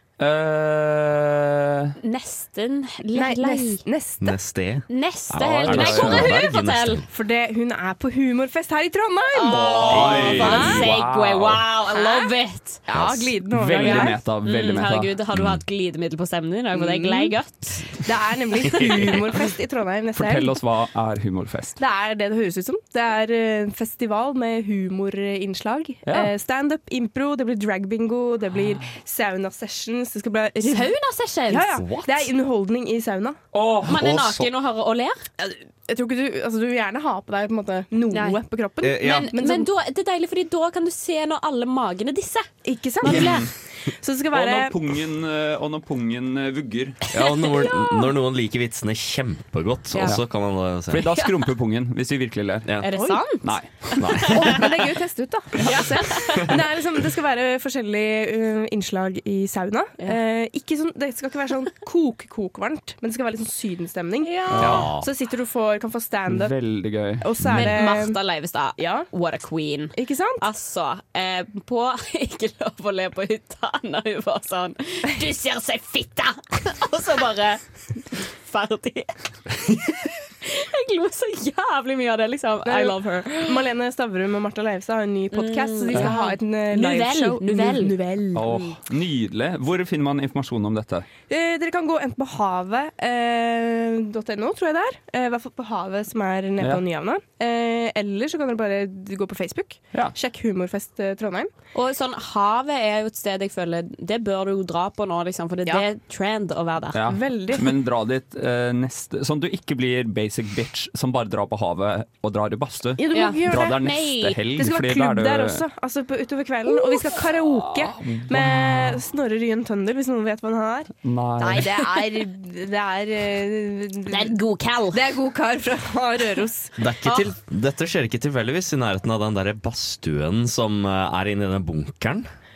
Eh, Nesten. Nei, nes- neste. Neste. Neste Ja, helg. er det Nei, hvor er hun, Solberg neste? fortell! For det- hun er på humorfest her i Trondheim! Oi. For en segway, Wow. wow, I Hæ? love it! Mm, Ja, Mm, glidende overgang Veldig her. meta, veldig meta. Mm. Herregud, har du hatt glidemiddel på stemmen din? i dag? For Det er glei godt. Det er nemlig humorfest i Trondheim neste Fortell oss hva er humorfest. Det er det det høres ut som. Det er eh, en festival med humorinnslag. Ja. Eh, Standup, impro, det blir dragbingo, det blir sauna-sessions. Det skal bli Sauna-sessions? Ja, ja. What? Det er underholdning i sauna. Man er naken og, har, og ler? Jeg tror ikke du, altså, du vil gjerne ha på deg på en måte, noe på kroppen. sånn, Eh, ja. Men- men da- det er deilig, fordi da kan du se når alle magene disser. Ikke sant? Når du ler. Mm. Så det skal Og være når pungen, eh, og når pungen eh, vugger. Ja, og når, når noen liker vitsene kjempegodt, Ja. også kan man da se. Fordi da skrumper pungen, hvis vi virkelig ler. Er det Oi. sant? Nei. Å, men det er gøy å teste ut, da. Se. Men Det, er liksom, det skal være forskjellige uh, innslag i sauna. Eh, ikke sånn, det skal ikke være sånn kok-kokvarmt, men det skal være litt sånn sydenstemning. Ja. Så sitter du og får, kan få standup. Veldig gøy. Og så er Men det- Martha Leivestad, what a queen. Ikke sant? Altså, eh, på Ikke lov å le på hytta når hun var sånn Du ser seg fitta! Og så bare Ferdig. Jeg lo så jævlig mye av det, liksom. I love her. Malene Stavrum og Martha Leivestad har en ny podkast, så de skal Mm. ha et eh, Novell, liveshow. novell. Nu- novell. Åh, nydelig. Hvor finner man informasjon om dette? Eh, dere kan gå enten på havet.no, tror jeg det er. Eh, I hvert fall på Havet, som er nede Ja. på Nyhavna. Eh, eller så kan dere bare d- gå på Facebook. Sjekk Humorfest eh, Trondheim. Og sånn, Havet er jo et sted jeg føler Det bør du jo dra på nå, liksom, for det, det er trend å være der. Ja. Men dra dit eh, neste Sånn at du ikke blir basic bitch som bare drar på havet og drar i badstue. Ja, du må ikke Dra gjøre der det. neste helg. det skal fordi være da er klubb du- der også, altså på, utover kvelden. og vi skal karaoke med Snorre Ryen Tønder, hvis noen vet hva han er. Nei. Nei, det er Det er, eh, god kall. Det er god kar fra Røros. Det er ikke til, dette skjer ikke tilfeldigvis i nærheten av den der badstuen som eh, er inni den bunkeren.